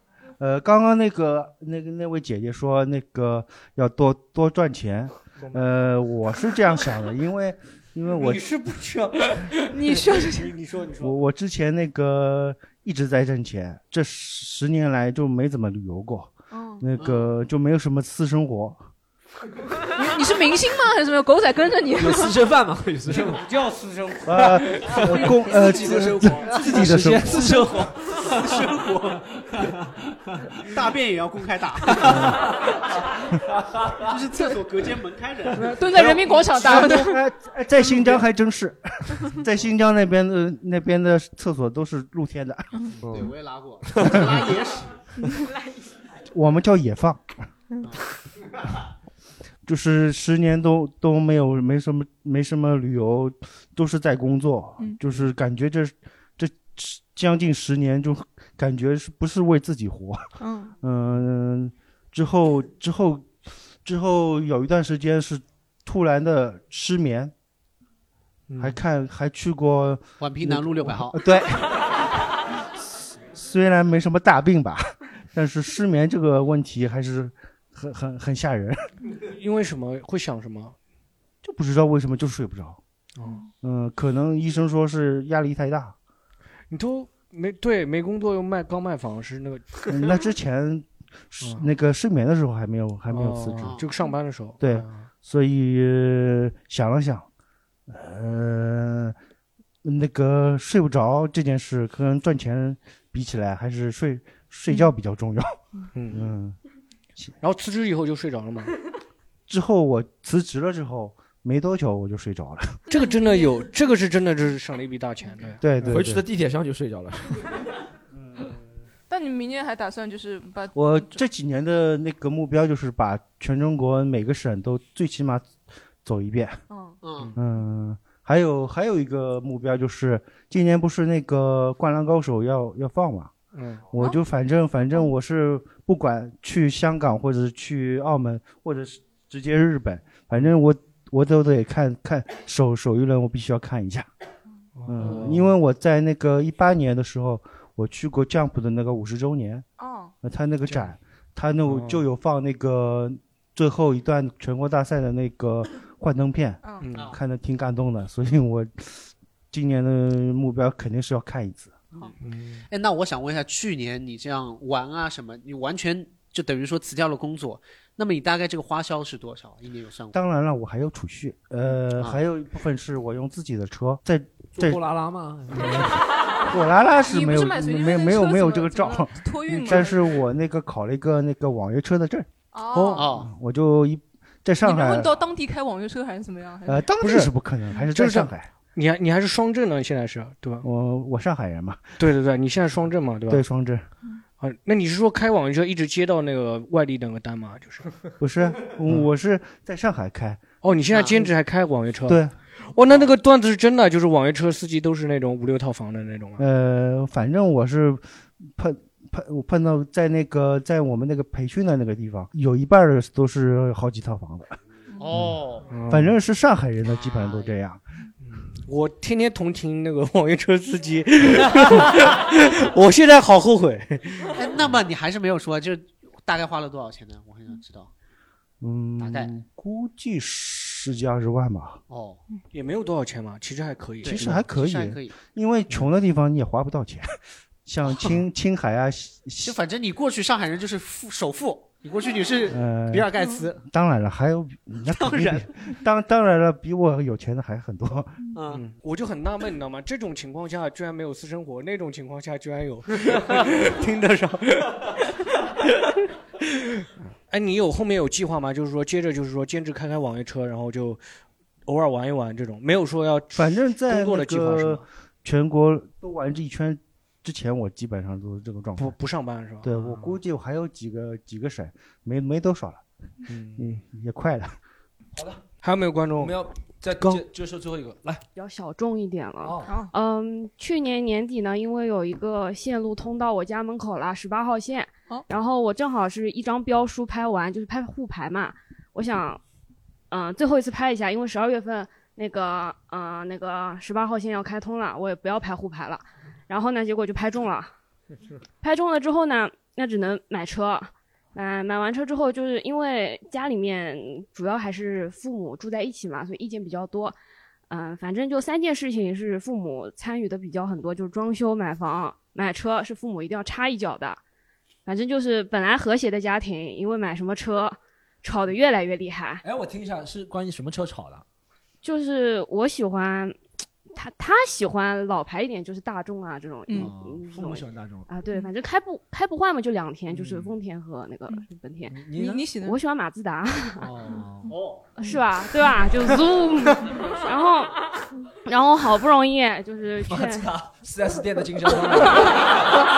呃，刚刚那个那个那位姐姐说那个要多多赚钱，呃，我是这样想的，因为因为我你是不需要，你需要这你你说你说，我我之前那个一直在挣钱，这十年来就没怎么旅游过，哦那个就没有什么私生活，你你是明星吗？还是什么？狗仔跟着你？饭吗？有私生不叫私生活，呃，呃公呃自己的生活，自己的生活，私生活，私生活， 大便也要公开打， 就是厕所隔间门开着，蹲在人民广场打呃呃呃在新嗯疆还真是， 在新疆那边的那边的厕所都是露天的， 对，我也拉过，拉野屎，我们叫野放，嗯 就是十年都都没有没什么没什么旅游，都是在工作，嗯就是感觉这这将近十年就感觉是不是为自己活？嗯 嗯之后之后之后有一段时间是突然的失眠，还看还去过宛平嗯南路那六百号呃对。 虽然没什么大病吧，但是失眠这个问题还是很很很吓人，因为什么会想什么？就不知道为什么就睡不着。嗯，可能医生说是压力太 大。你都没对没工作又卖刚卖房是那个，嗯那之前是那个失眠的时候还没有还没有辞职，啊哦就上班的时候，啊对，所以呃想了想，呃，那个睡不着这件事跟赚钱比起来，还是睡睡觉比较重要。嗯，然后辞职以后就睡着了吗？之后我辞职了之后没多久我就睡着了。 这个真的有，这个是真的，就是省了一笔大钱，对对回回去去的的地地铁上就睡着了。但你明年还打算就是把我这几年的那个目标就是把全中国每个省都最起码走一遍。嗯嗯嗯，还有还有一个目标就是今年不是那个《灌篮高手要》要放嘛，嗯，我就反正反正我是不管去香港或者是去澳门，或者是直接日本，反正我我都得看看首首一轮，我必须要看一下。嗯，因为我在那个一八年的时候，我去过 Jump 的那个五十周年，哦，他那个展，他那个就有放那个最后一段全国大赛的那个幻灯片，嗯嗯看的挺感动的，所以我今年的目标肯定是要看一次。哎，那我想问一下，去年你这样玩啊什么，你完全就等于说辞掉了工作，那么你大概这个花销是多少？一年有算过？当然了，我还有储蓄，呃，还有一部分是我用自己的车，在在坐货拉 拉吗？火拉拉是没有你不是买随身没有的没有车没有怎这么个照 嗯托运吗，但是我那个考了一个那个网约车的证，嗯哦，我就一在上你们海呃会，到当地开网约车还是怎么样？还是地是不可能，还是在上海。你还你还是双证呢，现在是对吧？我我上海人嘛。对对对，你现在双证嘛，对吧？对双证。啊，那你是说开网约车一直接到那个外地那个单吗？就是不是，嗯嗯我是在上海开。哦，你现在兼职还开网约车？对。哦，那那个段子是真的，就是网约车司机都是那种五六套房的那种吗？呃，反正我是碰碰我碰到在那个在我们那个培训的那个地方，有一半儿都是好几套房子，哦，嗯反正是上海人的基本上都哎这样。我天天同情那个网约车司机， 我现在好后悔。哎，那么你还是没有说，就是大概花了多少钱呢？我很想知道。嗯，大概估计十几二十万吧。哦，也没有多少钱嘛，其实还可以。嗯其实还可以，以因为穷的地方你也花不到钱， 像青青海啊，西就反正你过去上海人就是富首富，你过去你是 呃，比尔盖茨。当然了，还有那肯定当比当当然了，比我有钱的还很多。嗯，我就很纳闷，你知道吗？这种情况下居然没有私生活，那种情况下居 然有，听得上。 哎，你有后面有计划吗？就是说，接着就是说，兼职开开网约车，然后就偶尔玩一玩这种，没有说要反正在工作那的计划是吗个？全国都玩这一圈之前，我基本上都是这个状态。不不上班是吧？啊对，我估计我还有几个几个省，没没多少了，嗯，也快了。还有没有观众？我们要再刚接接受最后一个来。比较小众一点了。嗯，去年年底呢，因为有一个线路通到我家门口了，十八号线。哦然后我正好是一张标书拍完，就是拍沪牌嘛。我想，嗯、最后一次拍一下，因为十二月份那个，嗯，那个十八号线要开通了，我也不要拍沪牌了。然后呢，结果就拍中了。拍中了之后呢，那只能买车。买买完车之后，就是因为家里面主要还是父母住在一起嘛，所以意见比较多。嗯、反正就三件事情是父母参与的比较很多，就是装修、买房、买车是父母一定要插一脚的。反正就是本来和谐的家庭，因为买什么车，吵得越来越厉害。哎，我听一下是关于什么车吵的？就是我喜欢，他他喜欢老牌一点，就是大众啊这种，嗯嗯，这父母种喜欢大众啊，对，反正开不开不换嘛，就两天，就是丰田和那个本田。嗯你你呢你喜欢？我喜欢马自达。 哦，是吧？对吧？ 就 zoom，然 后，然后好不容易就是去马自达四 S 店的经销商。